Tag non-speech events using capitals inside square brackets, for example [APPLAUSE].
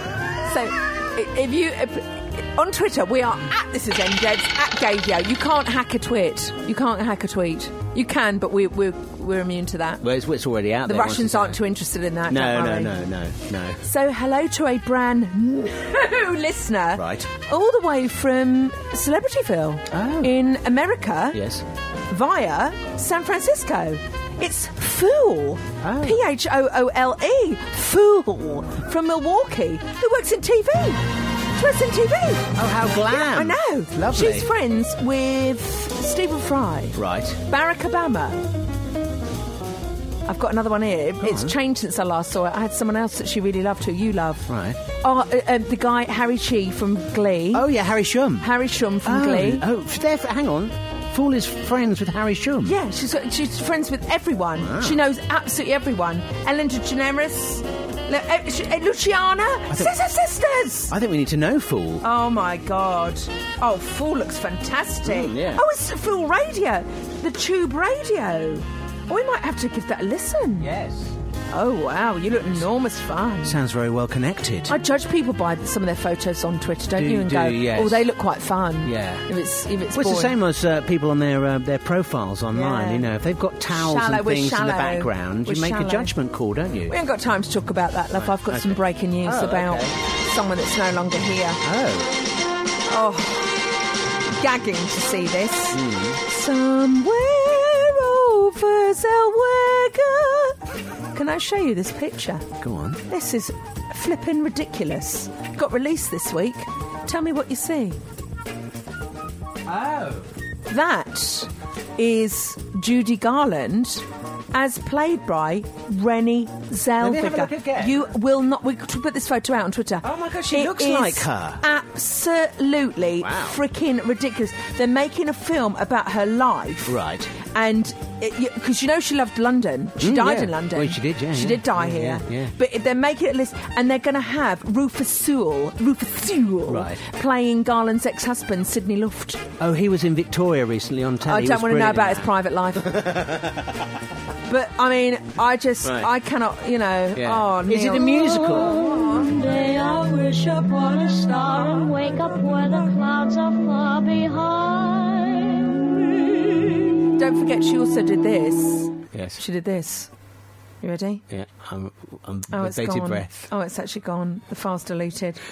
i- if you if, on Twitter, we are at this is ndebs at Gavio. You can't hack a tweet. You can't hack a tweet. You can, but we, we're we're immune to that. Well, it's, it's already out the there. Russians aren't too interested in that. No, don't no, worry. no, no, no. So, hello to a brand new [LAUGHS] listener, Right. Oh. all the way from Celebrityville in America Yes. via San Francisco. It's Fool. Oh. P H O O L E. Fool. From Milwaukee, who works in TV. She works in TV. Oh, how glam. I know. Lovely. She's friends with Stephen Fry, Right. Barack Obama. I've got another one here. it's changed since I last saw it. I had someone else that she really loved who you love. Right. Oh, uh, uh, the guy, Harry Chi from Glee. Oh, yeah, Harry Shum. Harry Shum from oh, Glee. Oh, f- there, hang on. Fool is friends with Harry Shum. Yeah, she's she's friends with everyone. Wow. She knows absolutely everyone. Ellen DeGeneres, Lu- eh, sh- eh, Luciana, think- Sister Sisters. I think we need to know Fool. Oh my god! Oh, Fool looks fantastic. Mm, yeah. Oh, it's Fool Radio, the Tube Radio. Oh, we might have to give that a listen. Yes. Oh wow, you look enormous fun. Sounds very well connected. I judge people by some of their photos on Twitter, don't Do- you? And do, go, yes. oh, they look quite fun. Yeah. If it's if it's Well, it's boring. the same as uh, people on their uh, their profiles online. Yeah. You know, if they've got towels Shallow, and we're things in the shallow. background, you We're make shallow. a judgment call, don't you? We haven't got time to talk about that, love. I've got some breaking news Oh, about someone that's no longer here. Oh. Oh, gagging to see this. Mm. Somewhere over Zelwega. Can I show you this picture? Go on. This is flipping ridiculous. Got released this week. Tell me what you see. Oh. That is Judy Garland as played by Rennie Let me have a look Zellweger. again. You will not. We could put this photo out on Twitter. Oh my God, she looks like her. Absolutely freaking ridiculous. They're making a film about her life. Right. And because you know she loved London, she Mm, died yeah. in London. Well, she did, yeah, She yeah. did die Yeah, here. yeah, yeah. But if they're making it a list, and they're going to have Rufus Sewell, Rufus Sewell, Right. playing Garland's ex-husband Sidney Luft. Oh, he was in Victoria recently on telly. I He don't was want to know brilliant about his in private [LAUGHS] life. but I mean, I just, Right. I cannot, you know. Yeah. Oh, Is Neil. it Oh. a musical? One day I wish upon a star and wake up where the clouds are far behind me. Don't forget, she also did this. Yes. She did this. You ready? that. Yeah, I'm, I'm Oh, with it's bated gone. breath. Oh, it's actually gone. The file's diluted.